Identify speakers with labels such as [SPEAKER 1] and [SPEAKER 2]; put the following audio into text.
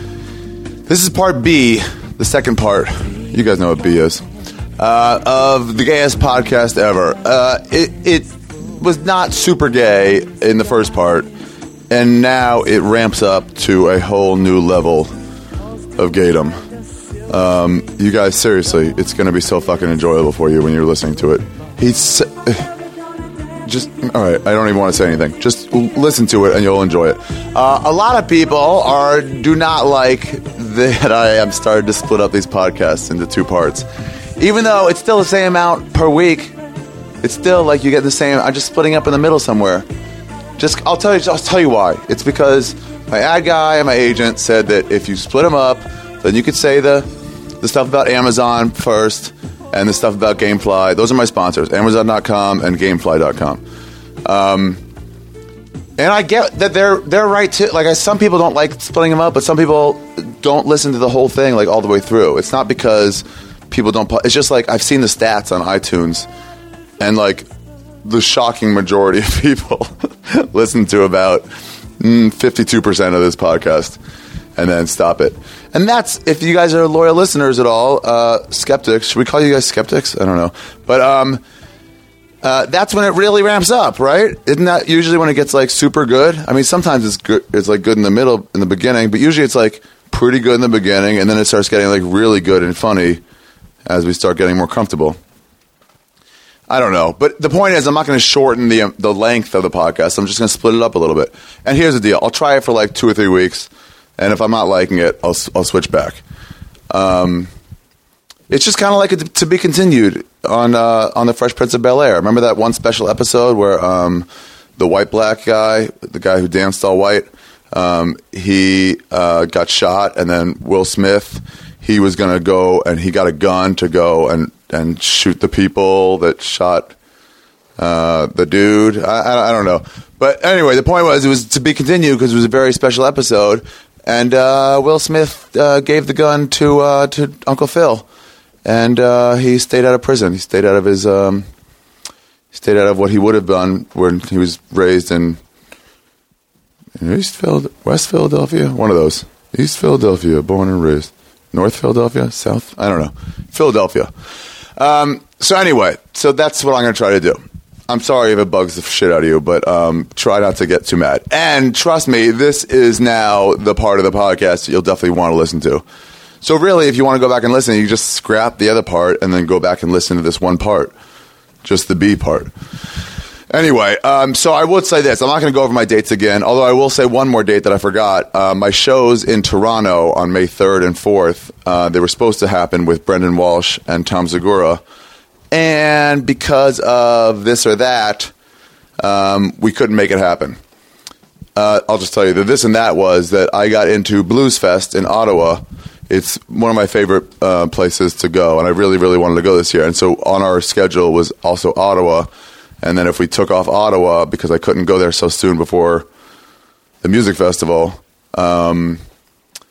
[SPEAKER 1] this is part B, the second part. You guys know what B is uh, of the gayest podcast ever. Uh, it it was not super gay in the first part, and now it ramps up to a whole new level of gaydom. Um, you guys, seriously, it's going to be so fucking enjoyable for you when you're listening to it. He's just all right. I don't even want to say anything. Just l- listen to it, and you'll enjoy it. Uh, a lot of people are do not like that I am started to split up these podcasts into two parts, even though it's still the same amount per week. It's still like you get the same. I'm just splitting up in the middle somewhere. Just I'll tell you. I'll tell you why. It's because my ad guy and my agent said that if you split them up, then you could say the the stuff about Amazon first, and the stuff about GameFly. Those are my sponsors: Amazon.com and GameFly.com. Um, and I get that they're they're right to like I, some people don't like splitting them up, but some people don't listen to the whole thing like all the way through. It's not because people don't. pl- It's just like I've seen the stats on iTunes, and like the shocking majority of people listen to about mm, fifty-two percent of this podcast, and then stop it. And that's if you guys are loyal listeners at all, uh, skeptics. Should we call you guys skeptics? I don't know, but um, uh, that's when it really ramps up, right? Isn't that usually when it gets like super good? I mean, sometimes it's good. It's like good in the middle, in the beginning, but usually it's like pretty good in the beginning, and then it starts getting like really good and funny as we start getting more comfortable. I don't know, but the point is, I'm not going to shorten the um, the length of the podcast. I'm just going to split it up a little bit. And here's the deal: I'll try it for like two or three weeks, and if I'm not liking it, I'll s- I'll switch back. Um, it's just kind of like a t- to be continued on uh, on the Fresh Prince of Bel Air. Remember that one special episode where um, the white black guy, the guy who danced all white, um, he uh, got shot, and then Will Smith, he was gonna go and he got a gun to go and and shoot the people that shot uh, the dude. I, I, I don't know. But anyway, the point was it was to be continued because it was a very special episode. And uh, Will Smith uh, gave the gun to uh, to Uncle Phil, and uh, he stayed out of prison. He stayed out of his um, he stayed out of what he would have done when he was raised in, in East Phil- West Philadelphia, one of those. East Philadelphia, born and raised. North Philadelphia, South, I don't know. Philadelphia. Um, so anyway, so that's what I'm going to try to do. I'm sorry if it bugs the shit out of you, but um, try not to get too mad. And trust me, this is now the part of the podcast that you'll definitely want to listen to. So really, if you want to go back and listen, you just scrap the other part and then go back and listen to this one part, just the B part. Anyway, um, so I would say this. I'm not going to go over my dates again, although I will say one more date that I forgot. Uh, my shows in Toronto on May 3rd and 4th, uh, they were supposed to happen with Brendan Walsh and Tom Zagura. And because of this or that, um, we couldn't make it happen. Uh, I'll just tell you that this and that was that I got into Blues Fest in Ottawa. It's one of my favorite uh, places to go, and I really, really wanted to go this year. And so on our schedule was also Ottawa. And then if we took off Ottawa because I couldn't go there so soon before the music festival, um,